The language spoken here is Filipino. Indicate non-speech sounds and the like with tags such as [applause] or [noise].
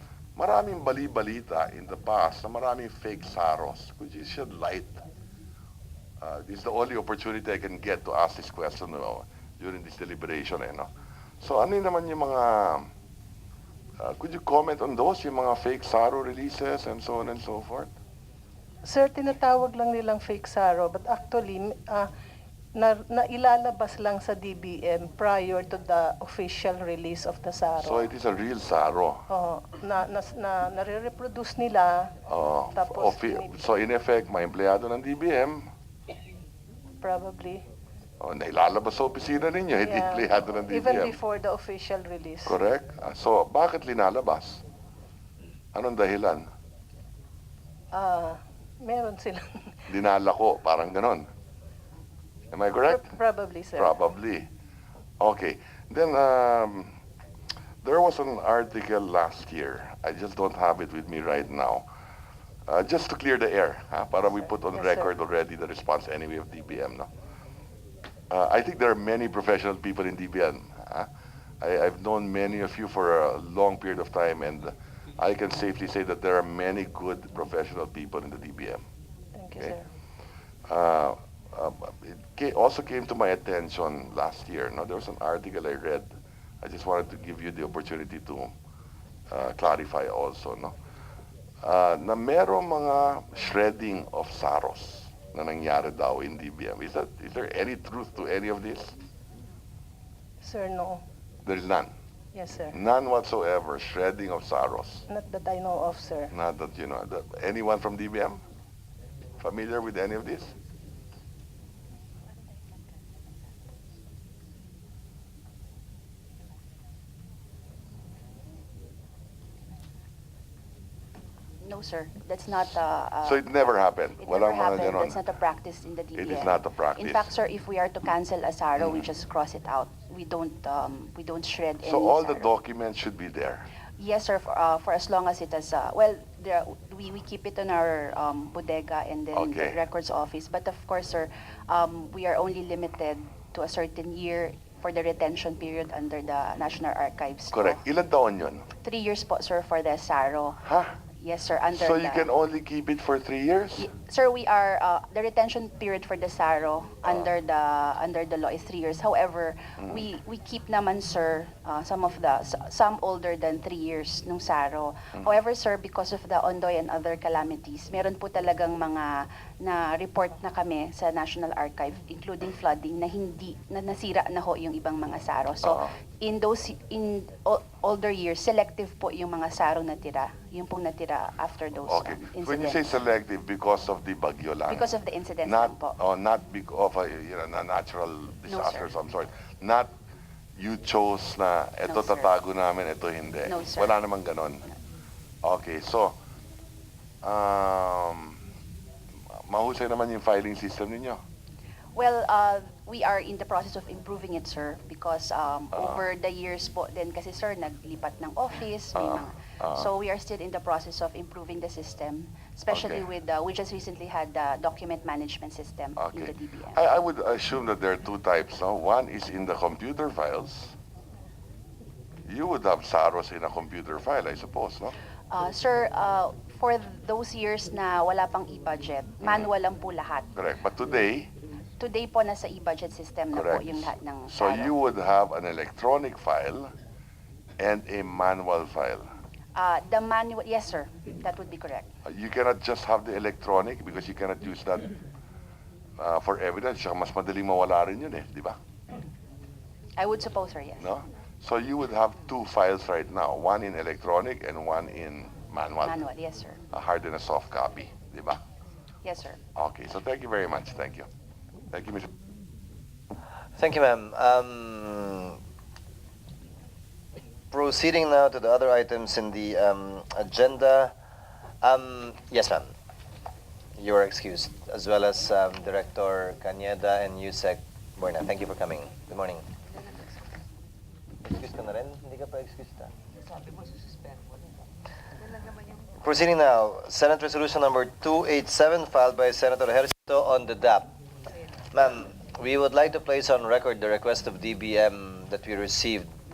Maraming bali-balita in the past na maraming fake Saros, which is shed light. Uh, this is the only opportunity I can get to ask this question no, during this deliberation. Eh, no? So ano yun naman yung mga... uh, could you comment on those, yung mga fake Saro releases and so on and so forth? Sir, tinatawag lang nilang fake SARO, but actually, ah, na, nailalabas lang sa DBM prior to the official release of the So SARO. it is a real Saro. Oo, na, na, na, nare-reproduce nila, Oh, Tapos, ofi- so in effect, may empleyado ng DBM, probably. oh, nailalabas sa opisina ninyo, hindi Yeah. empleyado ng DBM. Even before the official release. Correct. Ah, So, bakit linalabas? Anong dahilan? Ah, meron silang, Dinala ko, parang ganon. Am I correct? [laughs] probably, sir. Probably. Okay. Then, um, there was an article last year. I just don't have it with me right now. Uh, just to clear the air, ha, para we put on Yes, sir. record already the response anyway of DBM. No? Uh, I think there are many professional people in DBM. ha. I, I've known many of you for a long period of time, and I can safely say that there are many good professional people in the DBM Thank you, Okay. sir. uh, uh, it ca- also came to my attention last year. No, there was an article I read. I just wanted to give you the opportunity to uh, clarify also. No, uh, na merong mga shredding of saros na nangyari daw in DBM. Is that is there any truth to any of this? Sir, no. There's none, Yes, sir. none whatsoever. Shredding of saros. Not that I know of, sir. Not that you know. That, anyone from DBM familiar with any of this? No, sir. That's not uh, uh, So it never happened. it Walang never mga happened. ganon. That's not a practice in the DBM. It is not a practice. Mm. In fact, sir, if we are to cancel a SARO, we just cross it out. We don't um, we don't shred any So all the SARO. documents should be there. Yes, sir. For, uh, for as long as it is uh, well, there, we, we keep it in our um, bodega and then Okay. the records office. But of course, sir, um, we are only limited to a certain year for the retention period under the National Archives. law. Correct. Ilan taon yun? Three years, po, sir, for the SARO. Ha? Yes, sir. Under So you the- can only keep it for three years? Y- Sir, we are uh, the retention period for the SARO under Ah. the under the law is three years. However, Mm. we we keep naman sir uh, some of the s- some older than three years nung SARO. Mm. However, sir, because of the Ondoy and other calamities, meron po talagang mga na report na kami sa National Archive including flooding na hindi na nasira na ho yung ibang mga SARO. So Ah. in those in o- older years, selective po yung mga SARO natira, yung pong natira after those Okay. um, When you say incidents. selective, because of the bagyo lang? Because of the incidents lang Ah. Not, po. oh, not because of a, you know, na- natural disaster of sir. some sort. Not you chose na ito No, sir. tatago namin, ito hindi. No, sir. Wala namang ganon. Okay, so, um, mahusay naman yung filing system ninyo. Well, uh, we are in the process of improving it, sir, because um, Ah. over the years po din kasi, sir, naglipat ng office, may Ah, mga... ah. So we are still in the process of improving the system, especially Okay. with, uh, we just recently had the document management system in Okay. the DBM. I, I would assume that there are two types. No? One is in the computer files. You would have SAROS in a computer file, I suppose, no? Uh, sir, uh, for those years na wala pang e-budget, Mm-hmm. manual lang po lahat. Correct. But today, Today po, nasa e-budget system na po correct. yung lahat ng... So SARO. you would have an electronic file and a manual file. Uh, the manual, yes, sir, that would be correct. Uh, You cannot just have the electronic because you cannot use that uh, for evidence. Saka mas madaling mawala rin yun eh, di ba? I would suppose, sir, yes. No? So you would have two files right now, one in electronic and one in Manual, yes, sir. a hard and a soft copy, di ba? Yes, sir. Okay, so thank you very much. Thank you. Thank you, Mr. Thank you, ma'am. Um, proceeding now to the other items in the um, agenda. Um, yes, ma'am. You are excused, as well as um, Director Cañeda and Yusek Buena. Thank you for coming. Good morning. Excuse ka na rin? Hindi ka pa excused ah. Proceeding now, Senate Resolution Number 287 filed by Senator Hercito on the DAP. Ma'am, we would like to place on record the request of DBM that we received